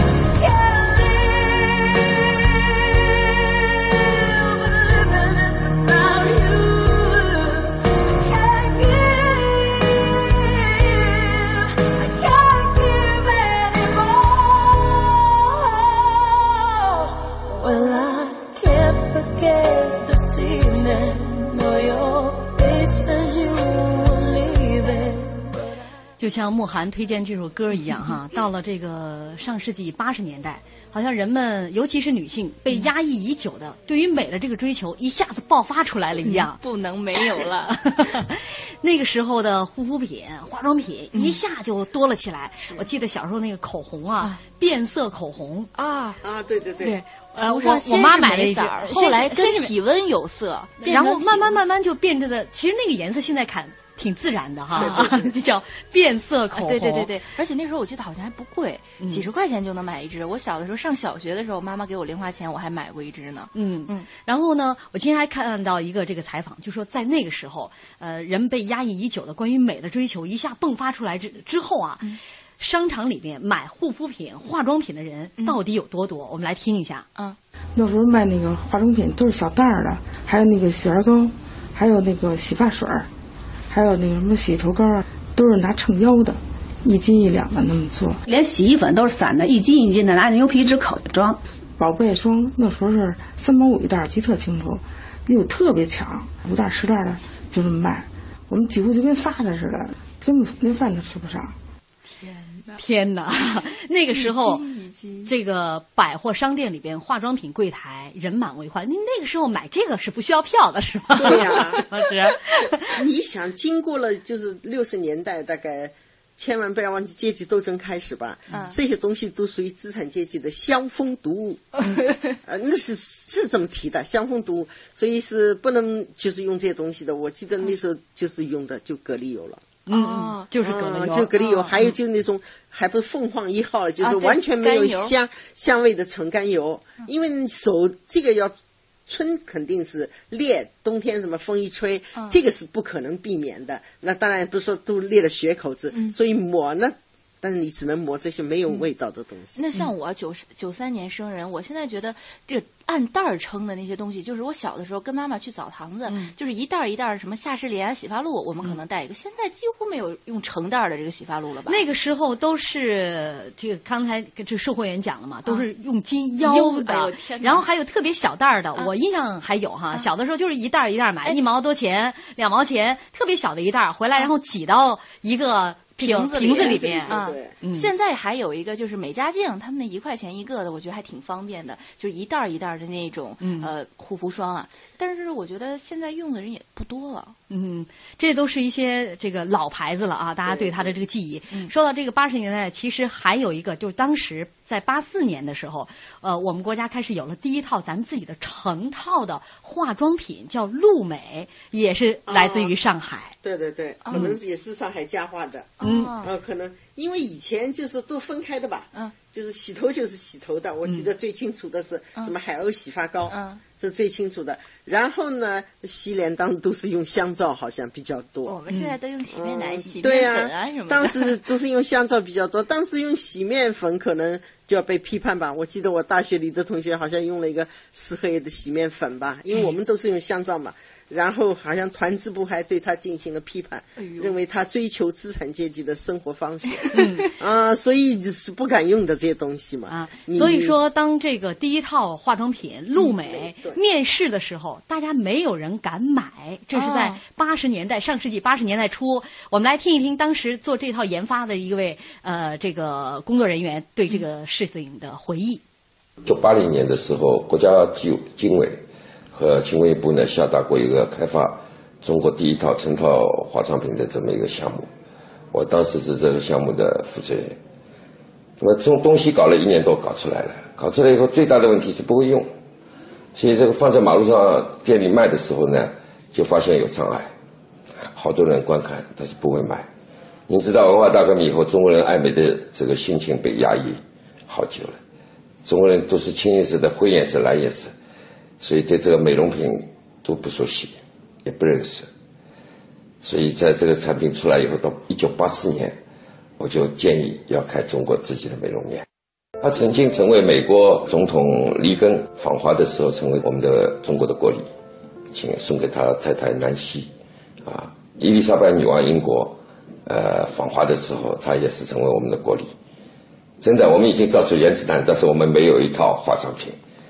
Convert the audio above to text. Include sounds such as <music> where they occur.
Can't live, living is without you. Can't give, I can't give 哦 anymore. Well, I can't forget this evening, nor your face as you were leaving. 就像慕寒推荐这首歌一样 <laughs> 哈，到了这个上世纪八十年代，好像人们，尤其是女性，被压抑已久的对于美的这个追求一下子爆发出来了一样。不能没有 <laughs> 了。嗯 <laughs> 那个时候的护肤品、化妆品一下就多了起来。我记得小时候那个口红啊，变色口红啊啊，对对对，呃，我涂上我先妈是买了没一支色儿，先后是来跟先是体温有色，变然后成慢慢慢慢就变成的，其实那个颜色现在看挺自然的哈， <laughs> 比较变色口红。啊对对对嗯对，而且那时候我记得好像还不贵，几十块钱就能买一支。我小的时候上小学的时候，妈妈给我零花钱，我还买过一支呢。嗯嗯，然后呢，我今天还看到一个这个采访，就说在那个时候，呃，人被压抑已久的关于美的追求一下迸发出来之之后啊，嗯商场里面买护肤品、化妆品的人到底有多多？我们来听一下。啊，那时候卖那个化妆品都是小袋儿的，还有那个洗发膏，还有那个洗发水儿，还有那个什么洗头膏啊，都是拿称腰的，一斤一两的那么做。连洗衣粉都是散的，一斤一斤的拿牛皮纸口装。宝贝霜那时候是三毛五一袋儿，记得特清楚，又特别抢，五袋儿十袋儿的就这么卖，我们几乎就跟发的似的，根本连饭都吃不上。嗯天哪， <laughs> 那个时候已经已经，这个百货商店里边化妆品柜台人满为患。你那个时候买这个是不需要票的，是吧？ <laughs> 啊对呀、当时。 <laughs> 你想，经过了就是六十年代，大概千万不要忘记阶级斗争开始吧。嗯这些东西都属于资产阶级的香风毒物， <laughs> 呃，那是是这么提的，香风毒物，所以是不能就是用这些东西的。我记得那时候就是用的就蛤蜊油了。嗯嗯，就是嗯葛优，就蛤蜊油，嗯还有就那种还不是凤凰一号了，就啊是对完全没有甘油嗯香香味的纯甘油，因为你手这个要春肯定是裂，冬天什么风一吹嗯，这个是不可能避免的。那当然不是说都裂了血口子，嗯所以抹呢，但是你只能抹这些没有味道的东西。那嗯像我九十九三年生人，我现在觉得这个按袋儿称的那些东西，就是我小的时候跟妈妈去澡堂子，嗯就是一袋儿一袋儿什么夏士莲、洗发露，我们可能带一个。现在几乎没有用成袋儿的这个洗发露了吧？那个时候都是这个刚才这售货员讲了嘛，都是用金腰腰的，啊哎呦天哪啊然后还有特别小袋儿的，我印象还有哈，小的时候就是一袋儿一袋儿哎买，一毛多钱、两毛钱，特别小的一袋儿回来，然后挤到一个啊瓶子子瓶里里边啊嗯，现在还有一个就是美加净，他们那一块钱一个的，我觉得还挺方便的，就是一袋儿一袋儿的那种、嗯呃护肤霜啊。但是我觉得现在用的人也不多了。嗯，这都是一些这个老牌子了啊，大家对它嗯的这个记忆。说到这个八十年代，其实还有一个，就是当时在八四年的时候，呃，我们国家开始有了第一套咱们自己的成套的化妆品，叫露美，也是来自于上海。对对对，可能也是上海家化的，嗯呃，可能因为以前就是都分开的吧，嗯，就是洗头就是洗头的，我记得最清楚的是什么海鸥洗发膏，嗯，这最清楚的。然后呢，洗脸当时都是用香皂，好像比较多。我们现在都用洗面奶、嗯洗对面呀粉啊什么的。当时都是用香皂比较多，当时用洗面粉可能就要被批判吧。我记得我大学里的同学好像用了一个四合一的洗面粉吧，因为我们都是用香皂嘛。然后好像团支部还对他进行了批判，哎呦认为他追求资产阶级的生活方式，嗯啊，所以是不敢用的这些东西嘛。啊所以说，当这个第一套化妆品露美嗯对面世的时候，大家没有人敢买，这是在哦八十年代、上世纪八十年代初。我们来听一听当时做这套研发的一位呃这个工作人员对这个事情的回忆。就八零年的时候，国家经经委和经卫部呢下达过一个开发中国第一套成套化妆品的这么一个项目，我当时是这个项目的负责人。那么中东西搞了一年多，搞出来了，搞出来以后最大的问题是不会用，所以这个放在马路上店里卖的时候呢，就发现有障碍，好多人观看，但是不会买。您知道文化大革命以后，中国人爱美的这个心情被压抑好久了。中国人都是清一色的灰颜色、蓝颜色，所以对这个美容品都不熟悉，也不认识。所以在这个产品出来以后，到一九八四年，我就建议要开中国自己的美容院。他曾经成为美国总统里根访华的时候，成为我们的中国的国礼，请送给他太太南希，啊，伊丽莎白女王英国，呃，访华的时候，他也是成为我们的国礼。真的，我们已经造出原子弹，但是我们没有一套化妆品，